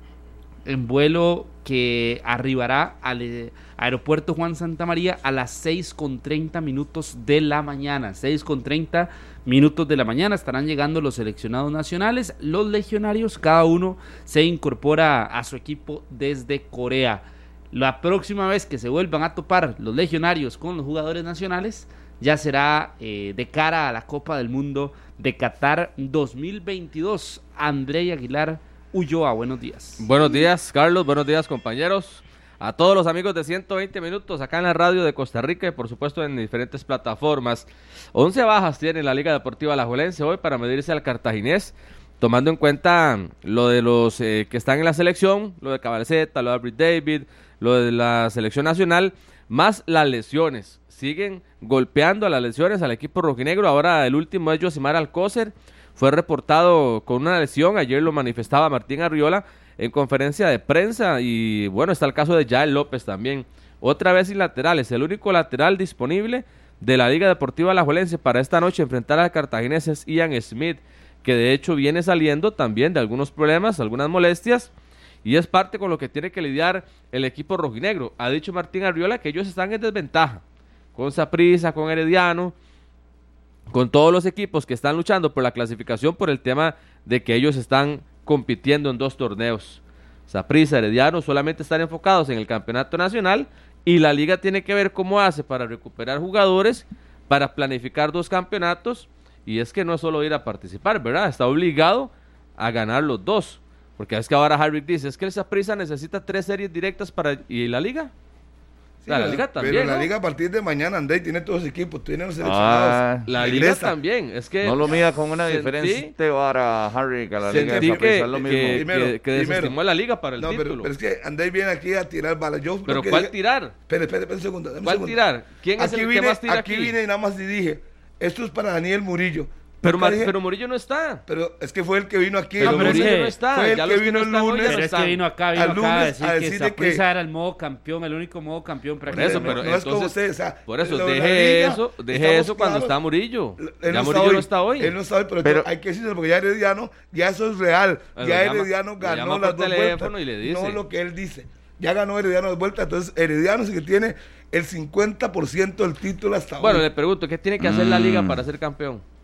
en vuelo que arribará al eh, aeropuerto Juan Santa María a las 6 con 30 minutos de la mañana. 6 con 30 minutos de la mañana estarán llegando los seleccionados nacionales, los legionarios, cada uno se incorpora a su equipo desde Corea. La próxima vez que se vuelvan a topar los legionarios con los jugadores nacionales, ya será eh, de cara a la Copa del Mundo de Qatar 2022. André Aguilar Ulloa, buenos días. Buenos días, Carlos. Buenos días, compañeros. A todos los amigos de 120 minutos acá en la radio de Costa Rica y por supuesto en diferentes plataformas. 11 bajas tiene la Liga Deportiva Alajuelense hoy para medirse al cartaginés, tomando en cuenta lo de los eh, que están en la selección, lo de Cabalceta, lo de Avery David, lo de la selección nacional. más las lesiones. Siguen golpeando a las lesiones al equipo rojinegro. Ahora el último es Josimar Alcócer. Fue reportado con una lesión. Ayer lo manifestaba Martín Arriola en conferencia de prensa. Y bueno, está el caso de Jael López también. Otra vez sin laterales. El único lateral disponible de la Liga Deportiva Alajuelense para esta noche enfrentar al cartaginés es Ian Smith, que de hecho viene saliendo también de algunos problemas, algunas molestias y es parte con lo que tiene que lidiar el equipo rojinegro. Ha dicho Martín Arriola que ellos están en desventaja con Saprissa, con Herediano, con todos los equipos que están luchando por la clasificación por el tema de que ellos están compitiendo en dos torneos. Saprissa, Herediano solamente están enfocados en el campeonato nacional y la liga tiene que ver cómo hace para recuperar jugadores, para planificar dos campeonatos y es que no es solo ir a participar, ¿verdad? Está obligado a ganar los dos. Porque es que ahora Harvick dice, es que el Saprissa necesita tres series directas para... ¿Y la liga? Sí, O sea, la liga también. Pero la ¿no? liga a partir de mañana, André, tiene todos los equipos, tiene los Ah, seleccionados. La liga Inglesa. también. Es que No lo mida con una sentí- diferencia para Harry que a la liga sentí de que, Saprissa, es lo que- mismo. que- Primero, que primero. desestimó a la liga para el No, pero, título. pero Pero, es que André viene aquí a tirar balas. Yo creo que ¿cuál diga- tirar? Espera, espera, espera un segundo. dame un ¿Cuál segundo. tirar? ¿Quién es aquí el que vine, más tira aquí? vine y nada más y dije, esto es para Daniel Murillo. Pero, Nunca Mar- dije- pero Murillo no está. pero es que fue el que vino aquí. Pero el pero es Murillo que- no está. fue el ya que los que vino no el están hoy ya lunes. no Pero es que están. vino acá, vino Al acá a lunes decir, a que decir de Saprissa que- era el modo campeón, el único modo campeón Por eso, prácticamente. pero no es como entonces- ustedes, o sea, Por eso, la deje liga, eso, deje estamos eso cuando claros. está Murillo. Él ya no Murillo está no está hoy. Él no está hoy, pero, Pero- hay que decirlo porque ya Herediano, ya eso es real. Bueno, ya lo llama- Herediano lo ganó llama las por dos teléfono vueltas. y le dice. No lo que él dice. Ya ganó Herediano las vueltas. Entonces, Herediano es el que tiene el 50% del título hasta Bueno, le ahora. pregunto, ¿qué tiene que hacer la liga Mm. para ser campeón?